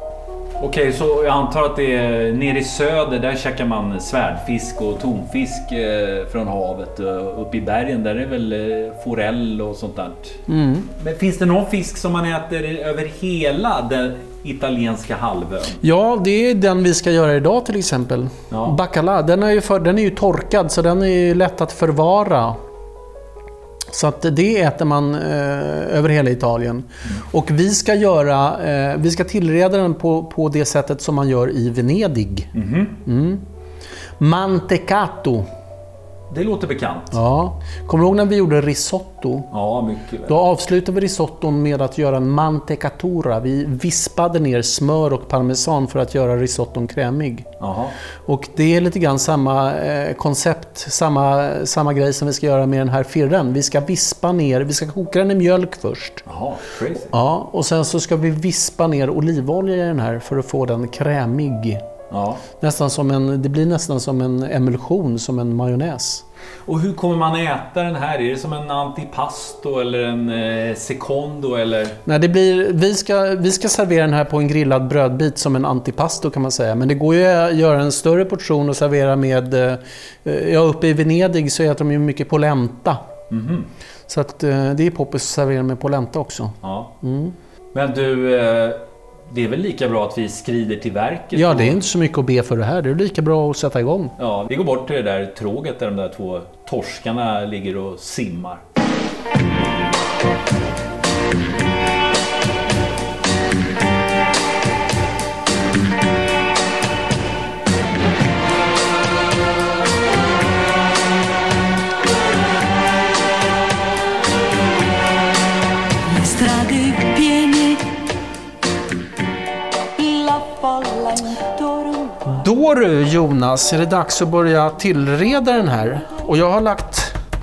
Okej, så jag antar att det är nere i söder, där käkar man svärdfisk och tonfisk eh, från havet. Och Uppe i bergen, där är det väl eh, forell och sånt där. Men finns det någon fisk som man äter över hela den italienska halvön? Ja, det är den vi ska göra idag till exempel. Ja. Baccalà, den är, ju för, den är ju torkad så den är ju lätt att förvara. Så att det äter man eh, över hela Italien. Och vi ska, göra, eh, vi ska tillreda den på, på det sättet som man gör i Venedig. Mm. Mantecato. Det låter bekant. Ja. Kommer du ihåg när vi gjorde risotto? Ja, mycket väl. Då avslutade vi risotton med att göra en mantecatura. Vi vispade ner smör och parmesan för att göra risotton krämig. Jaha. Och det är lite grann samma eh, koncept, samma, samma grej som vi ska göra med den här firren. Vi ska vispa ner, vi ska koka den i mjölk först. Jaha, crazy. Ja, och sen så ska vi vispa ner olivolja i den här för att få den krämig. Ja. Nästan som en, det blir nästan som en emulsion, som en majonnäs. Och hur kommer man äta den här? Är det som en antipasto eller en eh, secondo eller? Nej, det blir, vi, ska, vi ska servera den här på en grillad brödbit som en antipasto kan man säga. Men det går ju att göra en större portion och servera med... eh, Ja, uppe i Venedig så äter de ju mycket polenta. Så att, eh, det är poppis att servera med polenta också. Ja. Mm. Men du, eh, det är väl lika bra att vi skrider till verket? Ja, och- det är inte så mycket att be för det här. Det är lika bra att sätta igång. Ja, vi går bort till det där tråget där de där två torskarna ligger och simmar. Le strade piene, la folla intorno. Då du Jonas, är det dags att börja tillreda den här. Och jag har lagt...